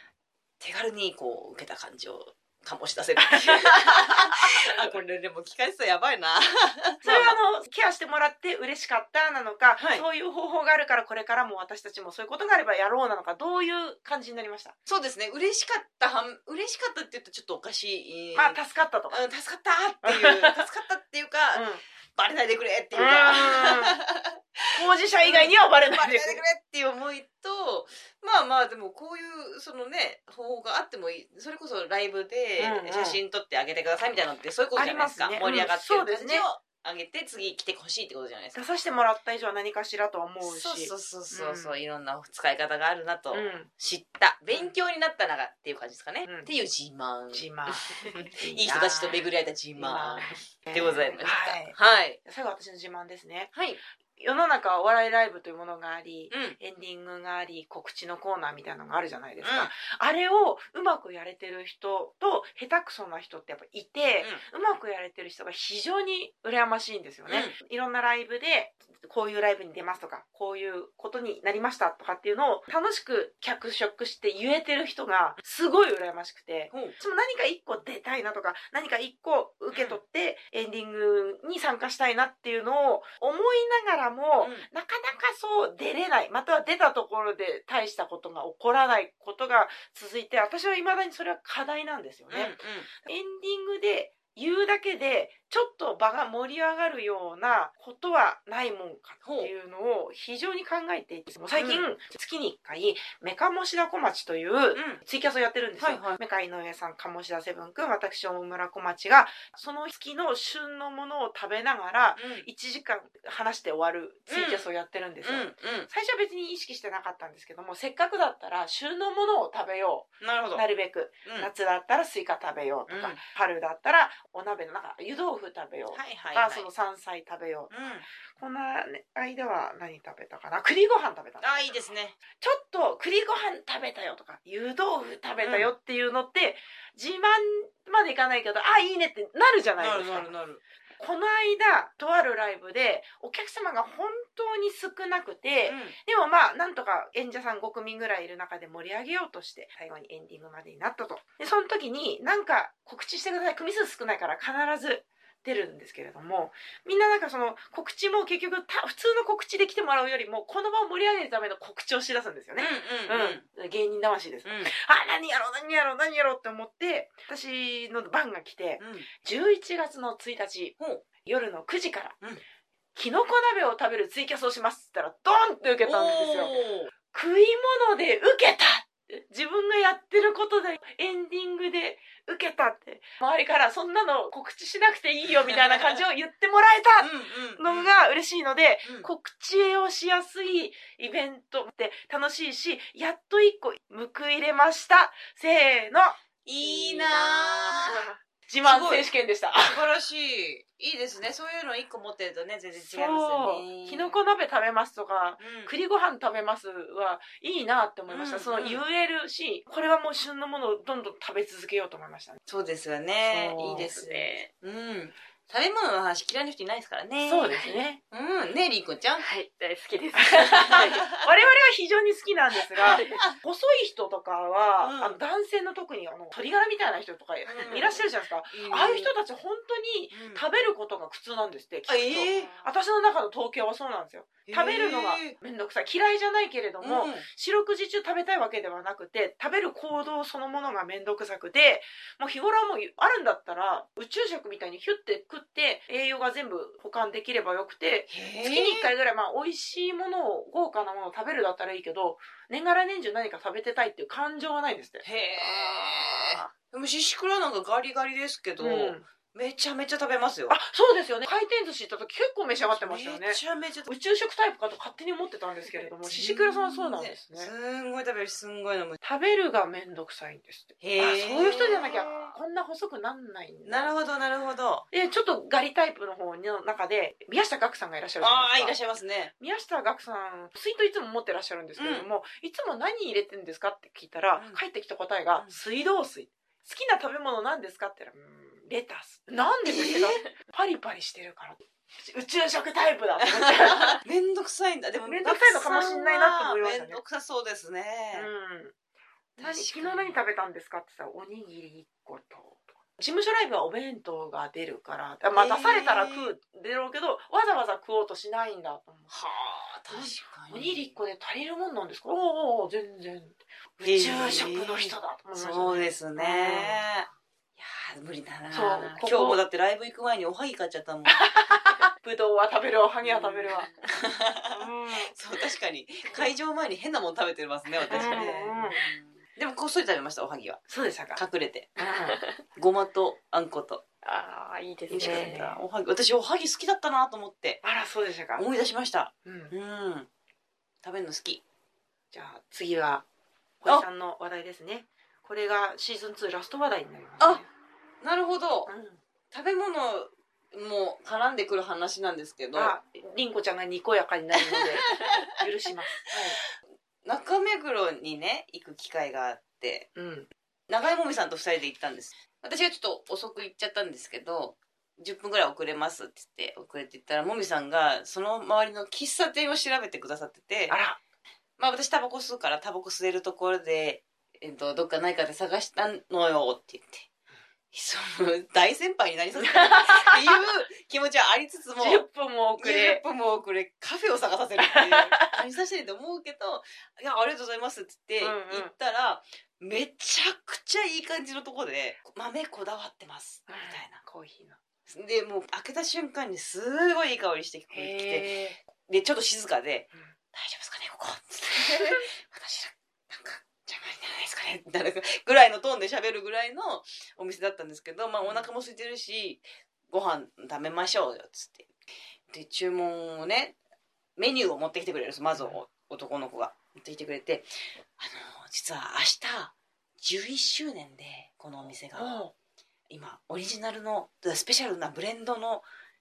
手軽にこう受けた感じを醸し出せ るあこれでも聞かれてたらやばいなそれはあのケアしてもらって嬉しかったなのか、はいそういう方法があるからこれからも私たちもそういうことがあればやろうなのかどういう感じになりました、そうですね嬉しかったはん嬉しかったって言うとちょっとおかしい、まあ助かったとか、うん助かったっていう 助かったっていうか、うんバレないでくれっていううかん当事者以外にはバレバないレでないでくれくれっていう思いとまあまあでもこういうそのね方法があってもいいそれこそライブでうんうん写真撮ってあげてくださいみたいなのってそういうことじゃないですかありますね盛り上がってるうんそうで感すじねをあげて次来てほしいってことじゃないです 出か。させてもらった以上は何かしらと思うしそうそうそうそうそう、ういろんな使い方があるなとうん、知った、勉強になったながっていう感じですかね、うんっていう自慢自慢 いい人たちと巡り合えた自り慢でございましたははい、い最後私の自慢ですねはい、世の中はお笑いライブというものがありうんエンディングがあり告知のコーナーみたいなのがあるじゃないですか、うんあれをうまくやれてる人と下手くそな人ってやっぱいて、うまくやれてる人が非常に羨ましいんですよね、いろんなライブでこういうライブに出ますとかこういうことになりましたとかっていうのを楽しく脚色して言えてる人がすごい羨ましくてほう私も何か一個出たいなとか何か一個受け取ってエンディングに参加したいなっていうのを思いながらも、うんなかなかそう出れないまたは出たところで大したことが起こらないことが続いて私は未だにそれは課題なんですよね。エンディングで言うだけでちょっと場が盛り上がるようなことはないもんかっていうのを非常に考えていてもう最近う月に1回メカモシダ小町といううんうんツイキャスをやってるんですよ、はいはいメカ井上さん鴨志田セブン君私大村小町がその月の旬のものを食べながら1時間話して終わるツイキャスをやってるんですよ、うんう最初は別に意識してなかったんですけどもせっかくだったら旬のものを食べよんなるほうどなるべくうん夏だったらスイカ食べようとか、うん春だったらお鍋のなんか湯豆腐食べようとか、はいはいはいその山菜食べよううんとか、こんなね間は何食べたかな栗ご飯食べたのあーいいですねちょっと栗ご飯食べたよとか湯豆腐食べたよっていうのって、自慢までいかないけどあいいねってなるじゃないですか。なるこの間とあるライブでお客様が本当に少なくて、でもまあなんとか演者さん5組ぐらいいる中で盛り上げようとして最後にエンディングまでになったとでその時になんか告知してください組数少ないから必ず出るんですけれどもみんななんかその告知も結局た普通の告知で来てもらうよりもこの場を盛り上げるための告知をしだすんですよね、うんうんうんうん芸人魂です、うんあ何やろう何やろう何やろうって思って私の番が来てうん11月の1日ほう夜の9時から、うんきのこ鍋を食べるツイキャスをしますって言ったらドンって受けたんですよおー食い物で受けたって自分がやってることでエンディングで受けたって周りからそんなの告知しなくていいよみたいな感じを言ってもらえうたんうんのが嬉しいのでうん告知をしやすいイベントって楽しいしやっと一個報いれましたせーのいいなー自慢選手権でした素晴らしいいいですねそういうの一個持ってるとね全然違いますよねそうきのこ鍋食べますとかうん栗ご飯食べますはいいなって思いました、うんその言えるしこれはもう旬のものをどんどん食べ続けようと思いましたねそうですよねそういいですねうん食べ物の話嫌いな人いないですからねそうですねうんねりんこちゃ んはい、大好きです。はい我々は非常に好きなんですがはい細い人とかは、うんあの男性の特にあの鶏ガラみたいな人とかいうんらっしゃるじゃないですか、ああいう人たち本当にうん食べることが苦痛なんですってきっと、えー私の中の東京はそうなんですよ食べるのがえめんどくさい嫌いじゃないけれどーも、うん四六時中食べたいわけではなくて食べる行動そのものが面倒くさくてもう日頃はもうあるんだったら宇宙食みたいにヒュッて食って栄養が全部保管できればよくてへー月に1回ぐらいまあ美味しいものを豪華なものを食べるだったらいいけど年がら年中何か食べてたいっていう感情はないんですって。へえでもシシクラなんかガリガリですけど、うんめちゃめちゃ食べますよあそうですよね回転寿司行った時結構召し上がってましたよめねちゃめちゃ食べ宇宙食タイプかと勝手に思ってたんですけれどもシシクラさんはそうなんですねすんごい食べるしすんごい飲む食べるが面倒くさいんですってへーあそういう人じゃなきゃこんな細くなんないんだなるほどなるほどでちょっとガリタイプの方の中で宮下岳さんがいらっしゃるじゃああないいらでっしゃすかいますね宮下岳さん水筒いつも持ってらっしゃるんですけれども、いつも何入れてるんですかって聞いたら、うん返ってきた答えがうん「水道水」好きな食べ物なんですか?」って言ったらうーん「レタス」なんでで すか、パリパリしてるから宇宙食タイ プだと思って、めんどくさいんだでもめんどくさいのかもしんないなって思いましたねめんどくさそうですね、うん、確何かに昨日何食べたんですか?」って言ったら「おにぎり1個と」事務所ライブはお弁当が出るから、あまあ、へー出されたら食う出ろうけどわざわざ食おうとしないんだと思ってはあ確かにおにぎり1個で足りるもんなんですかおうおうおう全然宇え宙食の人だと思いました、そうですね、いんやー無理だなそうここ今日もだってライブ行く前におはぎ買っちゃ ったもんぶどうは食べるわおはぎは食べるわ、うんそう確かに会場前に変なもん食べてますね私ね、うんうんでもこっそり食べましたおはぎはそうでしたか、隠れてうんごまとあんことああいいですいい時間だっねたおはぎ私おはぎ好きだったなと思ってあらそうでしたか、思い出しましたうん、うん食べるの好きじゃあ次は小井さんの話題ですねこれがシーズン2ラスト話題になります、ね、なるほどうん食べ物も絡んでくる話なんですけどあ、りんこちゃんがにこやかになるので 許します。中目黒にね行く機会があってはい、うん、長井もみさんと2人で行ったんです私がちょっと遅く行っちゃったんですけど10分ぐらい遅れますって言って遅れて行ったらもみさんがその周りの喫茶店を調べてくださっててあら、まあ私タバコ吸うからタバコ吸えるところで、えっと、どっかないかで探したのよって言って。その大先輩になりそうだなっていう気持ちはありつ つも10分も遅20れ。分も遅れカフェを探させるって いう何させるって思うけど「いやありがとうございます」って言ってうんうん行ったら、めちゃくちゃいい感じのとこで「豆こだわってます」みたコーヒーの。いな。でもう開けた瞬間にすごいいい香りしてきてへでちょっと静かでうん「大丈夫ですかねここ」 っつって「私らなんか邪魔にならないですかね」みたいなぐらいのトーンで喋るぐらいのお店だったんですけど、まあ、お腹も空いてるしご飯食べましょうよっつってで注文をねメニューを持ってきてくれるんですまずお男の子が持ってきてくれて「あの実は明日11周年でこのお店が」ー。今オリジナルのスペシャルなブレンドの